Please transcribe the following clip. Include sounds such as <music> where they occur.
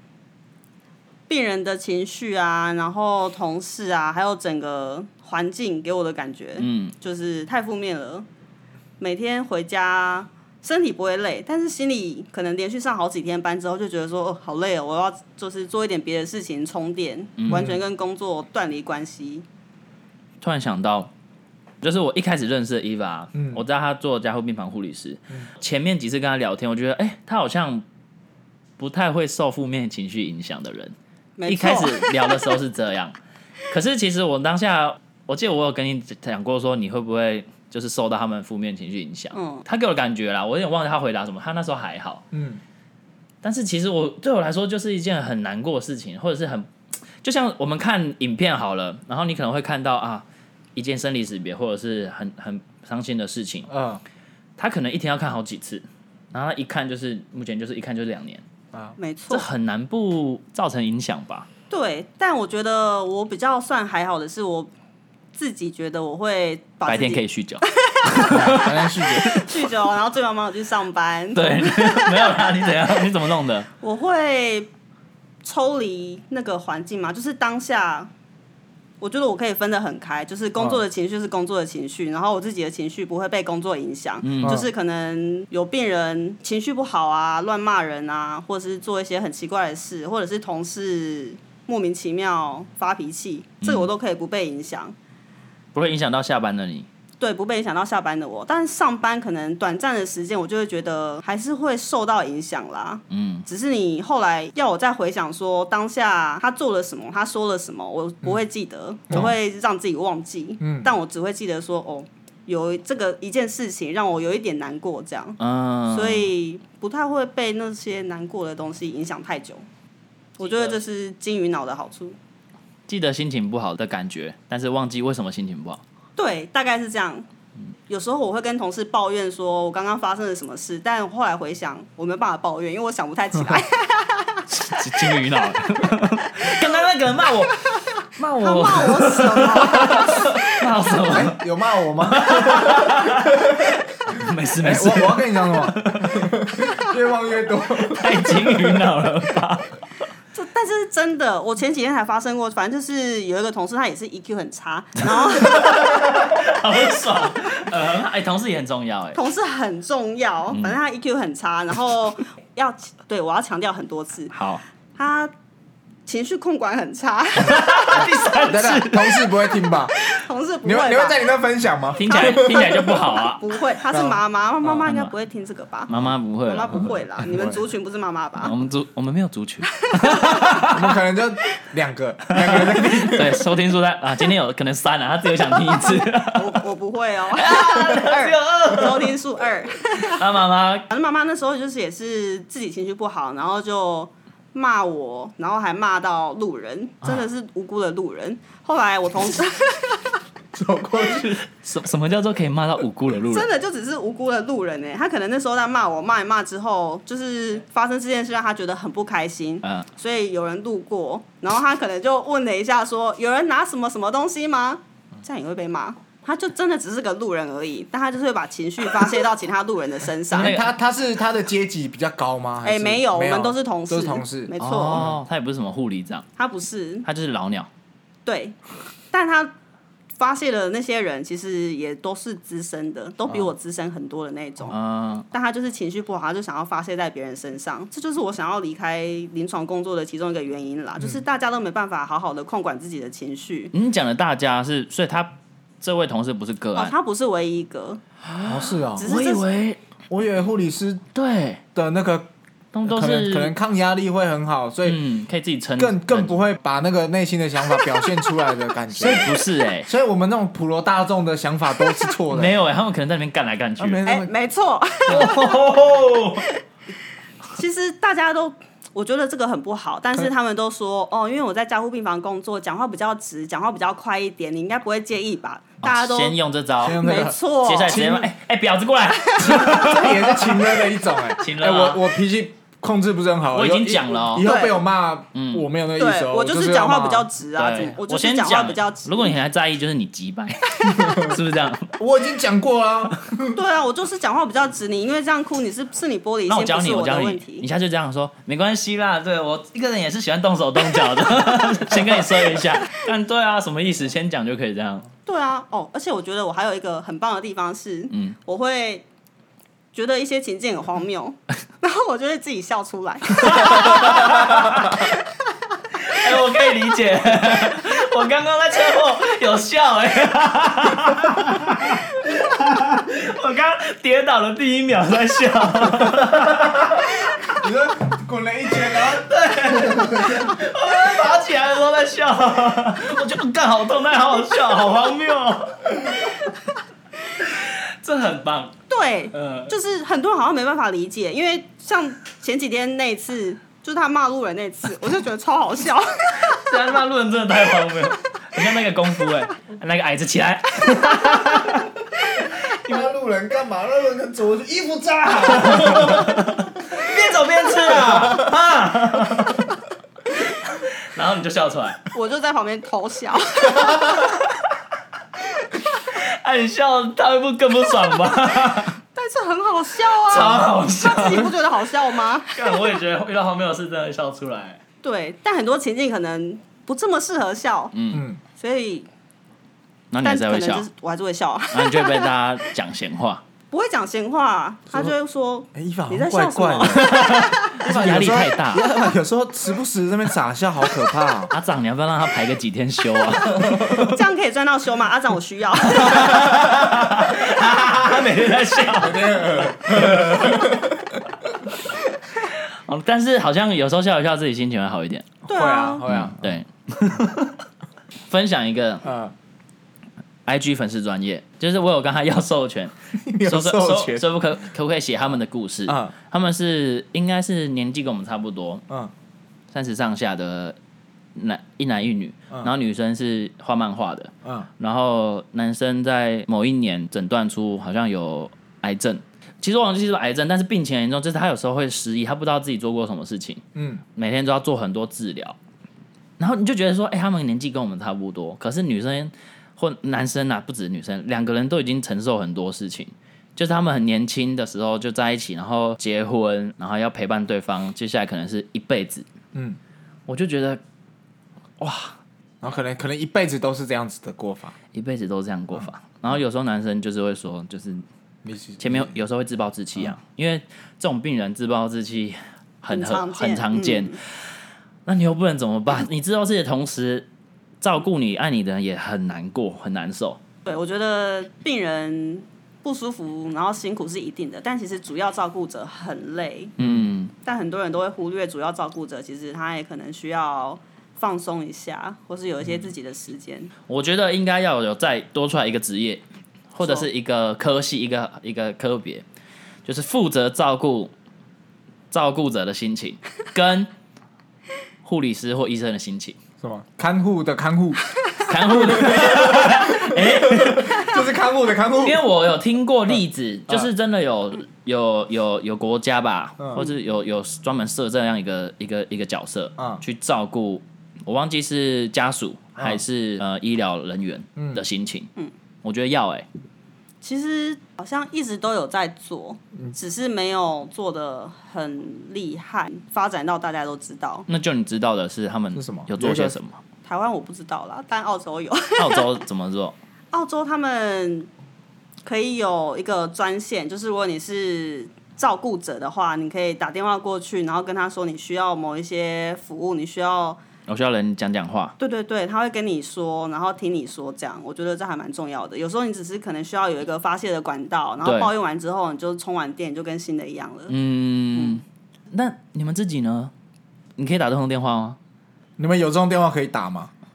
病人的情绪啊，然后同事啊，还有整个环境给我的感觉，嗯，就是太负面了。每天回家身体不会累，但是心里可能连续上好几天班之后，就觉得说哦好累哦，我要就是做一点别的事情充电，嗯完全跟工作断离关系。突然想到，就是我一开始认识的 Eva，、嗯我知道她做加护病房护理师，嗯前面几次跟她聊天，我觉得哎、她好像不太会受负面情绪影响的人。没一错开始聊的时候是这 <laughs> 样，可是其实我当下，我记得我有跟你讲过，说你会不会就是受到他们负面情绪影响？嗯他给我的感觉啦，我有点忘记他回答什么，他那时候还好，嗯，但是其实我对我来说就是一件很难过的事情，或者是很，就像我们看影片好了，然后你可能会看到啊，一件生离死别或者是很很伤心的事情，嗯他可能一天要看好几次，然后他一看就是目前就是一看就是两年，啊，没这错，很难不造成影响吧？对，但我觉得我比较算还好的是，我自己觉得我会把白自天己可以酗酒， <laughs> 反正是的，酗酒，然后最晚帮我去上班。对，没有啦，你怎样？你怎么弄的？我会抽离那个环境嘛，就是当下，我觉得我可以分得很开，就是工作的情绪是工作的情绪，然后我自己的情绪不会被工作影响，嗯就是可能有病人情绪不好啊，乱骂人啊，或者是做一些很奇怪的事，或者是同事莫名其妙发脾气，这嗯个我都可以不被影响。不会影响到下班的你。对，不被影响到下班的我，但是上班可能短暂的时间，我就会觉得还是会受到影响啦。嗯，只是你后来要我再回想说当下他做了什么，他说了什么，我不会记得，我会让自己忘记，嗯但我只会记得说哦，有这个一件事情让我有一点难过，这样，嗯，所以不太会被那些难过的东西影响太久。我觉得这是金鱼脑的好处，记得心情不好的感觉，但是忘记为什么心情不好。对，大概是这样。有时候我会跟同事抱怨说，我刚刚发生了什么事，但后来回想，我没办法抱怨，因为我想不太起来。 <laughs> 金鱼脑，刚刚那个人骂 <laughs> 我，骂他我，骂我什么？骂我什么？哎有骂我吗？ <laughs> 没 <laughs> 事没哎事我，我要跟你讲什么？ <laughs> 越忘越多。太金鱼脑了吧？这但是真的，我前几天还发生过，反正就是有一个同事，他也是 EQ 很差，然后 <laughs> 好爽， <laughs> 呃，哎，同事也很重要哎，同事很重要，反正他 EQ 很差，然后要 <laughs> 对我要强调很多次，好，他情绪控管很差， <laughs> 第三等等，次，同事不会听吧？同事不你会会你会在吧？你那分享吗？听起来听起来就不好啊，不会，他是妈妈，哦妈妈应该不会听这个吧？妈妈不会妈了，妈不会啊啦，你们族群不是妈妈吧我？们族我们没有族群，我们可能就两个，两个人在听。 <laughs> 对，收听数在啊，今天有可能三了，他只有想听一次， <laughs> <laughs> 我我不会哦，二收听数二。他啊妈妈反正妈妈那时候就是也是自己情绪不好，然后就骂我，然后还骂到路人，真的是无辜的路人。后来我同事走过去，什什么叫做可以骂到无辜的路 <laughs> 真人？的就只是无辜的路人哎、他可能那时候在骂我，骂一骂之后，就是发生这件事让他觉得很不开心，嗯，所以有人路过，然后他可能就问了一下说，有人拿什么什么东西吗？这样也会被骂。他就真的只是个路人而已，但他就是会把情绪发泄到其他路人的身 <laughs> 上。那哎个他他是他的阶级比较高吗？还哎、是没有，我们都是同事，都是同事没。错。哦，他也不是什么护理长，他不是，他就是老鸟，对，但他发泄的那些人其实也都是资深的，都比我资深很多的那种。嗯，但他就是情绪不好，他就想要发泄在别人身上，这就是我想要离开临床工作的其中一个原因嗯啦。就是大家都没办法好好的控管自己的情绪。你嗯讲的大家是，所以他这位同事不是个哦案，，他不是唯一一个，哦，是哦，只是我以这为我以为护理师对，的那个他们都可能是可能抗压力会很好，所以嗯，可以自己撑，更更撑不，会把那个内心的想法表现出来的感所以觉。不是哎、 <laughs> 所以我们那种普罗大众的想法都是错的。没有哎、他们可能在那边干来干去啊，，没哎、那么没错， <laughs> 哦其实大家都。我觉得这个很不好，但是他们都说哦，因为我在加护病房工作，讲话比较直，讲话比较快一点，你应该不会介意吧？大家都哦先用这招，先用没错，接下来直接骂，哎哎、婊子过 <laughs> 来，这也是情勒的一种哎、情勒哎、啊我我脾气控制不是很好，我已以后经讲了哦以后对被我骂，嗯我没有那个意思对哦，我就就是要讲话骂比较直啊，怎对么，我就我先是讲话比较直。如果你还在意，就是你急 <laughs> 败，是不是这样？我已经讲过啊，对啊，我就是讲话比较直，你因为这样哭，你是是你玻璃心，那我教你，不我是教的你问，你题。下次就这样说，没关系啦，对我一个人也是喜欢动手动脚的， <laughs> 先跟你说一下。但对啊，什么意思？先讲就可以这样。对啊，哦，而且我觉得我还有一个很棒的地方是，嗯我会觉得一些情境很 <laughs> 荒谬，然后我就会自己笑出来。 <laughs> 哎、我可以理解。我刚刚在车祸有笑哎、我刚跌倒的第一秒在笑，你说滚了一圈，啊 <laughs> 然后我刚爬起来的时候在笑，我觉得干好痛，但好好笑，好荒谬哦。这很棒，对，呃，就是很多人好像没办法理解，因为像前几天那一次，就是他骂路人那次，我就觉得超好笑。 <laughs> 但那路人真的太荒谬，你看那个功夫哎、那个矮子起来，骂路人干嘛？路人走过去，衣服扎好， <laughs> 边走边吃啊，啊！然后你就笑出来，我就在旁边偷笑。 <laughs> 哎，你笑他会不更不爽吗？但是很好笑超啊，好笑， <laughs> 他自己不觉得好笑吗？ <laughs> 干我也觉得遇到荒谬的事真的会笑出来。对，但很多情境可能不这么适合笑，嗯，所以然后你还但是可会能笑就，是我还是会笑啊， <laughs> 然后你就会被大家讲闲话，不会讲闲话啊，他就会 <laughs> 说哎，伊凡好你像在怪笑什怪么？的，就是压力太大有。时候， <laughs> 有时候时不时在那边傻笑，好可怕哦。阿长，你要不要让他排个几天休 <laughs> 啊？哦这样可以赚到休吗？阿长，我需要。 <laughs> <laughs> 他每天在笑。哦，但是好像有时候笑一笑，自己心情会好一点。对会啊，啊，会啊，对。 <laughs> 分享一个嗯， IG 粉丝专业，就是我有跟他要授 <laughs> 权， <laughs> 有说说授说权，说不可可不可以写他们的故事？嗯他们是应该是年纪跟我们差不多，嗯三十上下的男一男一女，然后女生是画漫画的，嗯，然后男生在某一年诊断出好像有癌症，其实我忘记是不是癌症，但是病情很严重，就是他有时候会失忆，他不知道自己做过什么事情，嗯，每天都要做很多治疗，然后你就觉得说，哎、他们年纪跟我们差不多，可是女生或男生啊，不止女生，两个人都已经承受很多事情。就是他们很年轻的时候就在一起，然后结婚，然后要陪伴对方，接下来可能是一辈子。嗯，我就觉得然后可能可能一辈子都是这样子的过法。一辈子都这样过法。然后有时候男生就是会说，就是你是前面有有时候会自暴自弃啊，因为这种病人自暴自弃很很常见很常见。那你又不能怎么办？你知道自己的同时，照顾你、爱你的人也很难过、很难受。对，我觉得病人不舒服，然后辛苦是一定的，但其实主要照顾者很累，嗯，但很多人都会忽略主要照顾者，其实他也可能需要放松一下，或是有嗯一些自己的时间。我觉得应该要有再多出来一个职业，或者是一个科系、一个一个科别，就是负责照顾照顾者的心情，跟护理师或医生的心情，什么看护的看护，看护的。就是看护的看护 <laughs> 因。为我有听过例嗯子，就是真的有有有有国家吧，嗯或者有有专门设这样一个一个一个角色嗯，去照顾，我忘记是家属还是嗯呃医疗人员的心情。我觉得要哎，其实好像一直都有在做，嗯只是没有做的很厉害，发展到大家都知道。那就你知道的是他们是什么有做些什么？台湾我不知道啦，但澳洲有。 <laughs> 澳洲怎么做？澳洲他们可以有一个专线，就是如果你是照顾者的话，你可以打电话过去，然后跟他说你需要某一些服务，你需要我需要人讲讲话。对对对，他会跟你说，然后听你说这样，我觉得这还蛮重要的。有时候你只是可能需要有一个发泄的管道，然后对抱怨完之后，你就充完电，你就跟新的一样了。嗯，那你们自己呢？你可以打这通电话吗？你们有这种电话可以打吗？